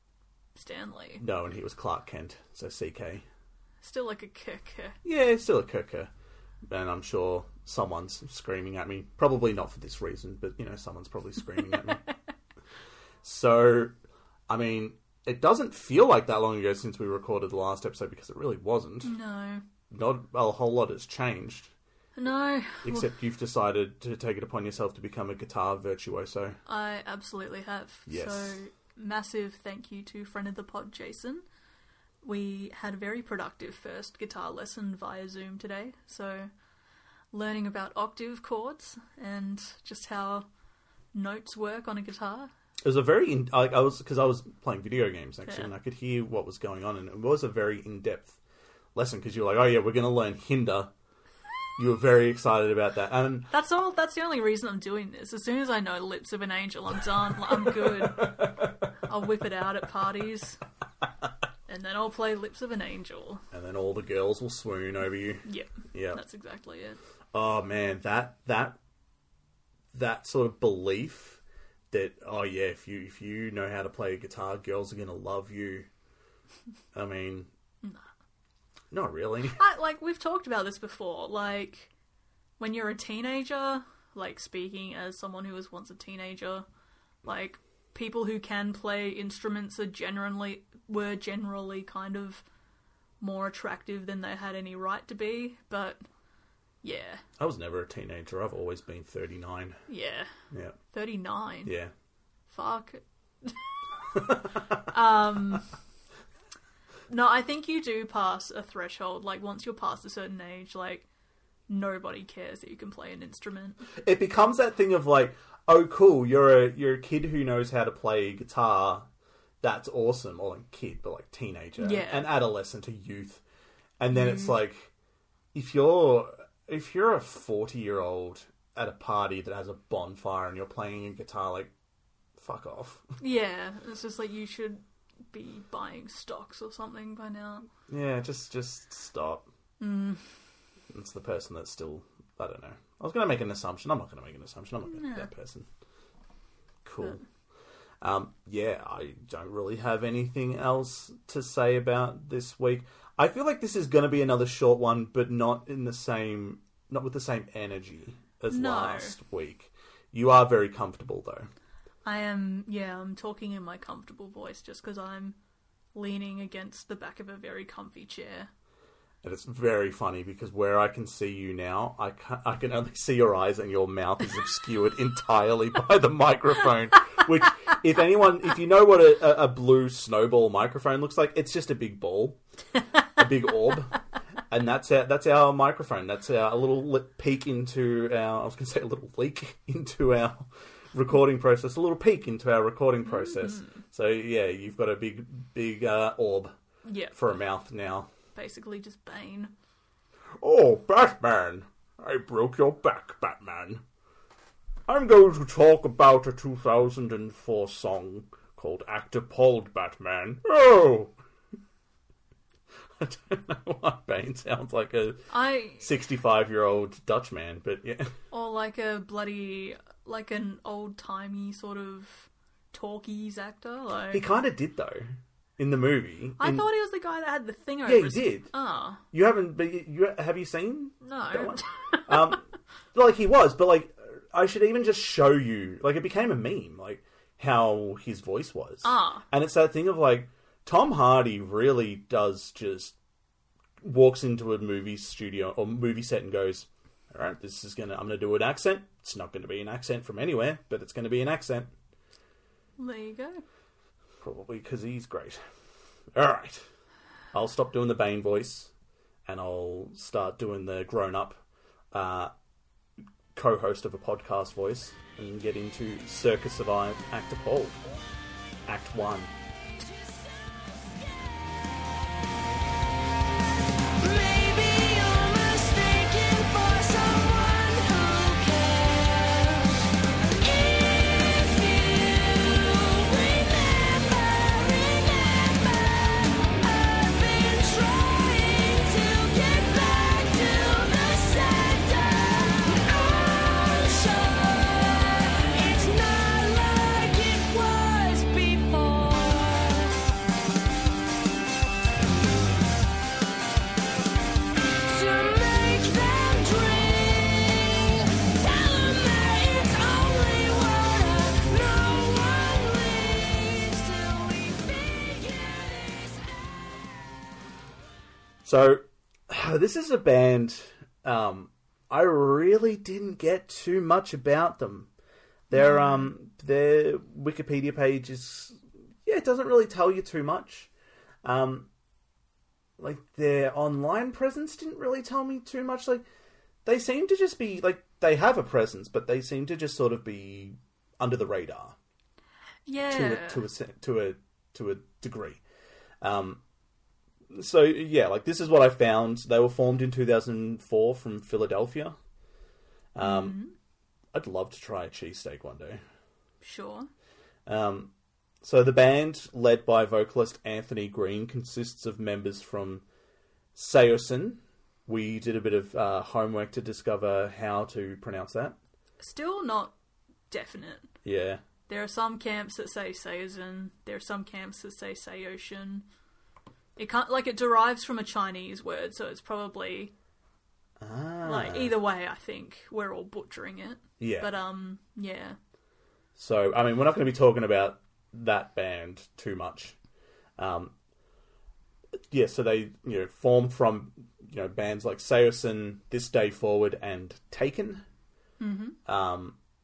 Stanley. no. And he was Clark Kent, so CK. Still like a kick. Yeah, it's still a cooker. And I'm sure someone's screaming at me. Probably not for this reason, but you know, someone's probably screaming at me. So, I mean, it doesn't feel like that long ago since we recorded the last episode because it really wasn't. No, Not a whole lot has changed, no. except you've decided to take it upon yourself to become a guitar virtuoso. I absolutely have. Yes. So massive thank you to friend of the pod Jason. We had a very productive first guitar lesson via Zoom today. So learning about octave chords and just how notes work on a guitar. It was a very in, I, I was because I was playing video games actually, Yeah. and I could hear what was going on, and it was a very in depth lesson because you were like, "Oh yeah, we're going to learn Hinder." You were very excited about that, and That's all. That's the only reason I'm doing this. As soon as I know "Lips of an Angel," I'm done. I'm good. I'll whip it out at parties, and then I'll play "Lips of an Angel." and then all the girls will swoon over you. Yep, Yeah. that's exactly it. Oh man, that that that sort of belief that oh yeah, if you if you know how to play guitar, girls are going to love you. I mean, not really. I, like we've talked about this before like when you're a teenager like speaking as someone who was once a teenager like people who can play instruments are generally were generally kind of more attractive than they had any right to be but yeah I was never a teenager. I've always been thirty nine. yeah Yeah, 39 yeah. fuck um no i think you do pass a threshold like once you're past a certain age like nobody cares that you can play an instrument it becomes that thing of like, oh, cool, you're a you're a kid who knows how to play guitar. That's awesome. Or like kid, but like teenager, Yeah. and adolescent to youth. And then it's like, if you're if you're a forty year old at a party that has a bonfire and you're playing a guitar, like, fuck off. yeah it's just like you should be buying stocks or something by now Yeah, just just stop. Mm. It's the person that's still. I don't know. I was going to make an assumption. I'm not going to make an assumption. I'm not going to No. be that person. Cool. Um, yeah, I don't really have anything else to say about this week. I feel like this is going to be another short one, but not in the same, not with the same energy as No. last week. You are very comfortable though. i am yeah i'm talking in my comfortable voice just because i'm leaning against the back of a very comfy chair And it's very funny because where I can see you now, I can, I can only see your eyes and your mouth is obscured entirely by the microphone. Which, if anyone, if you know what a, a- a blue snowball microphone looks like, it's just a big ball, a big orb. And that's our that's our microphone. That's our a little li- peek into our. I was going to say a little leak into our recording process. A little peek into our recording process. So yeah, you've got a big big uh, orb Yeah, for a mouth now. basically just Bane. Oh, Batman! I broke your back, Batman. I'm going to talk about a 2004 song called Actor Pulled Batman. Oh! I don't know why Bane sounds like a I 65 year old Dutch man, but yeah. or like a bloody like an old timey sort of talkies actor. Like He kind of did, though, in the movie. I In- thought he was the guy that had the thing over. Yeah, he his... did. Ah, You haven't, but you, you have you seen that no. one? um, like he was, but like I should even just show you. Like it became a meme, like how his voice was. Ah. and it's that thing of like Tom Hardy really does just walks into a movie studio or movie set and goes, "All right, this is gonna. I'm gonna do an accent. It's not gonna be an accent from anywhere, but it's gonna be an accent." There you go. Probably because he's great. All right. I'll stop doing the Bane voice and I'll start doing the grown up uh, co host of a podcast voice and get into Circus Survive Act Appalled. Act 1. Maybe you're mistaken for someone who cares. If you remember, remember, I've been trying to get back to the center. I'm sure it's not like it was before. To make them dream, tell 'em that it's only water. No one leaves till we figure this out. So, this is a band um, I really didn't get too much about them. Their um, their Wikipedia page is yeah, it doesn't really tell you too much. Um, like their online presence didn't really tell me too much. Like they seem to just be like they have a presence, but they seem to just sort of be under the radar Yeah. to a, to a se- to a to a degree. Um, so yeah, like this is what I found. They were formed in 2004 from Philadelphia. Um, I'd love to try a cheesesteak one day. Sure. Um, so the band, led by vocalist Anthony Green, consists of members from Seosin. We did a bit of uh, homework to discover how to pronounce that. Still not definite. Yeah, There are some camps that say Seiyajin. There are some camps that say Seiyoshin. It can't like it derives from a Chinese word, so it's probably like either way. I think we're all butchering it. Ah. yeah. But um, yeah, So, I mean, we're not going to be talking about that band too much. Um, yeah, so they, you know, form from, you know, bands like Seosin, This Day Forward, and Taken. Mm-hmm. Um,